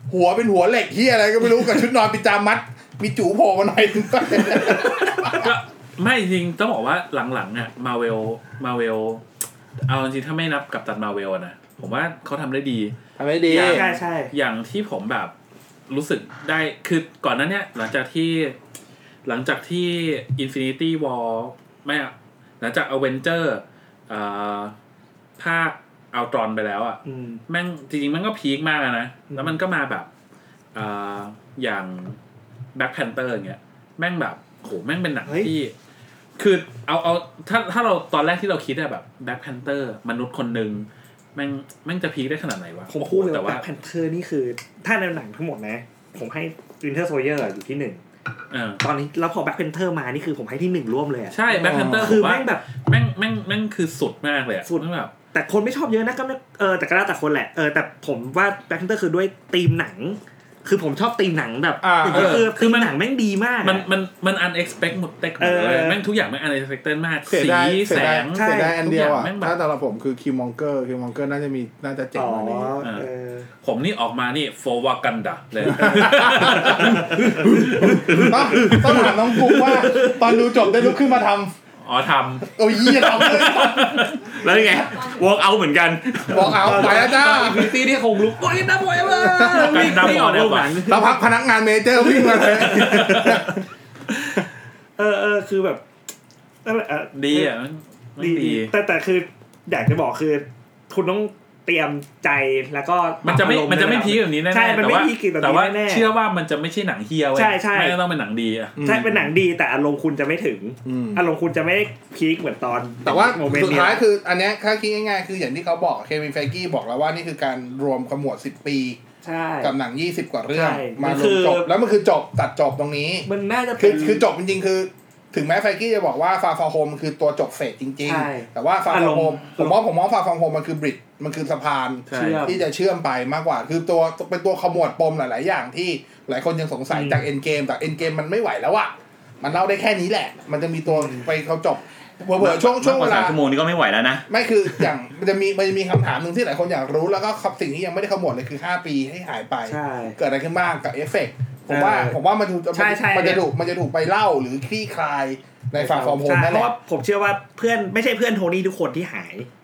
หัวเป็นหัวเหล็กที่อะไรก็ไม่รู้กับชุดนอนปิจามัด มีจู่โผล่มาหน่อยหนึงไป ก็ไม่จริงต้องบอกว่าหลังๆอ่ะมาเวลมาเวลเอาจริงๆถ้าไม่นับกับตันมาเวลนะผมว่าเขาทำได้ดี ทำไม่ดี อย่าง ใช่ใช่ อย่างที่ผมแบบรู้สึกได้คือก่อนหนั้นเนี่ยหลังจากที่หลังจากที่ Infinity War ไม่อะหลังจาก Avenger อ่าภาคเอาตรอนไปแล้วอ่ะ อืม แม่งจริงๆ มันก็พีคมากอะนะ แล้วมันก็มาแบบอ่าอย่างแบ็คแพนเตอร์เงี้ย แม่งแบบโหแม่งเป็นหนัง เฮ้ย ที่ คือเอาเอาถ้าถ้าเราตอนแรกที่เราคิดอะแบบแบ็คแพนเตอร์มนุษย์คนหนึ่งแม่งแม่งจะพีคได้ขนาดไหนวะ ผมพูดเลย แต่ ว่า ว่า แพนเทอร์นี่คือ ถ้าในหนังทั้งหมดนะ ผมให้วินเทอร์โซเยอร์อยู่ที่หนึ่ง เออ ตอนนี้แล้วพอแบ็คเพนเทอร์มานี่คือผมให้ที่หนึ่งร่วมเลยอะ ใช่แบ็คแพนเตอร์ คือ ว่า แม่งแบบ แม่งแม่งแม่งคือสุดมากเลยอะ สุด แม่งแบบ แต่คนไม่ชอบเยอะนะก็ไม่เออแต่ก็แล้วแต่คนแหละเออแต่ผมว่าแบ็คเพนเตอร์คือด้วยธีมหนัง คือผมชอบธีมหนังแบบ อ่า ย่างเงี้ย เออ คือ คื ธี อ ม มัน หนังแม่งดีมากอะ มันมันมันอันเอ็กซ์เพคหมดเต็กหมดเลย เออ แม่งทุกอย่างแม่งอันเอ็กซ์เพคมาก เสีย สี ดายเสี แส ยดาย ง ใช่ เสียดายอันเดียวอ่ะ ทุกอย่างแม่งแบบ ถ้าสำหรับผมคือคิมมองเกอร์คิมมองเกอร์น่าจะมีน่าจะเจ๋ง อ๋อก ว่านี้ เออ เออ ผมนี่ออกมานี่โฟวากันดะเลย ต้องต้องถามน้องกุ๊กว่า ตอนดูจบได้ลุกขึ้นมาท อ๋อท ำโอ้ยยี่ทำเลย แล้วยังไงวอล์กเอาเหมือนกัน บอกเอาไปแล้วจ้า พิตี้นี่คงลุกโอ้ยน้ำมวยมา ำกันดะ ไม่ หม อ อ อก เนี่ โร ย ง ห ห วั นั ง ง แล้วพักพนักงานเมเจอร์วิ่งมาเลย เออเออคือแบบนั่นแหละเออ ดีอ่ะมันมัน ดี ดี แต่แต่คืออยากจะบอกคือ คุณต้องเตรียมใจแล้วก็ มันจะไม่ ปรับอารณ์ มันจะไม่ ด้ พีคแบบนี้แน่ๆ ใช่มัน แต่ ไม่ ว่า พีคแบบ แต่ นี้ ว่า แน่ๆ เชื่อว่ามันจะไม่ใช่หนังเฮียเว้ย ใช่ใช่ ไม่ต้องเป็นหนังดีอ่ะ ใช่เป็นหนังดีแต่อารมณ์คุณจะไม่ถึง อืม อารมณ์คุณจะไม่พีคเหมือนตอน แต่ว่า โมเมนต์ สุด เนี้ ท้าย ย คืออันเนี้ยถ้าคิดง่ายๆ คืออย่างที่เขาบอกเควินไฟกี้บอกแล้วว่านี่คือการรวมขมวด 10 ปี ใช่ กับหนัง 20 กว่าเรื่อง ใช่ มาร มันคื วม อ จบแล้วมันคือจบตัดจบตรงนี้ มันน่าจะ คื เป็ อน คือจบจริงๆ คือ ถึงแม้ไฟกี้จะบอกว่าฟาฟอร์โฮมคือตัวจบเฟสจริง ใช่ ๆ แต่ว่าฟาฟอร์โฮมผ อารมมณ์มองผมมองฟาฟอร์โฮมมันคือบริดจ์มันคือสะพาน ใช่ ที่จะเชื่อมไปมากกว่า คือตัวเป็นตัวขมวดปมหลายๆ อย่างที่หลายคนยังสงสัยจากเอ็นเกมแต่เอ็นเกมมันไม่ไหวแล้วอะมันเล่าได้แค่นี้แหละ มันจะมีตัวไปเขาจบเผื่อๆช่วงช่วงเวลา มากกสมชั่วโมงนี้ก็ไม่ไหวแล้วนะ ไม่คืออย่างมันจะมีมันจะมีคำถามหนึ่งที่หลายคนอยากรู้แล้วก็คำสิ่งที่ยังไม่ได้ขมวดเลยคือ 5 ปีให้หายไป ใช่ เกิดอะไรขึ้นบ้างกับเอฟเฟกต์ผมว่า เออ ผมว่ามันถูก ใช่ใช่ มันจะถูกมันจะถูกไปเล่าหรือคลี่คลายในฟาฟอร์มโฮม ใช่ นั่น เพ แห ราะว่า ละ ผมเชื่อว่าเพื่อนไม่ใช่เพื่อนโทนี่ทุกคนที่หาย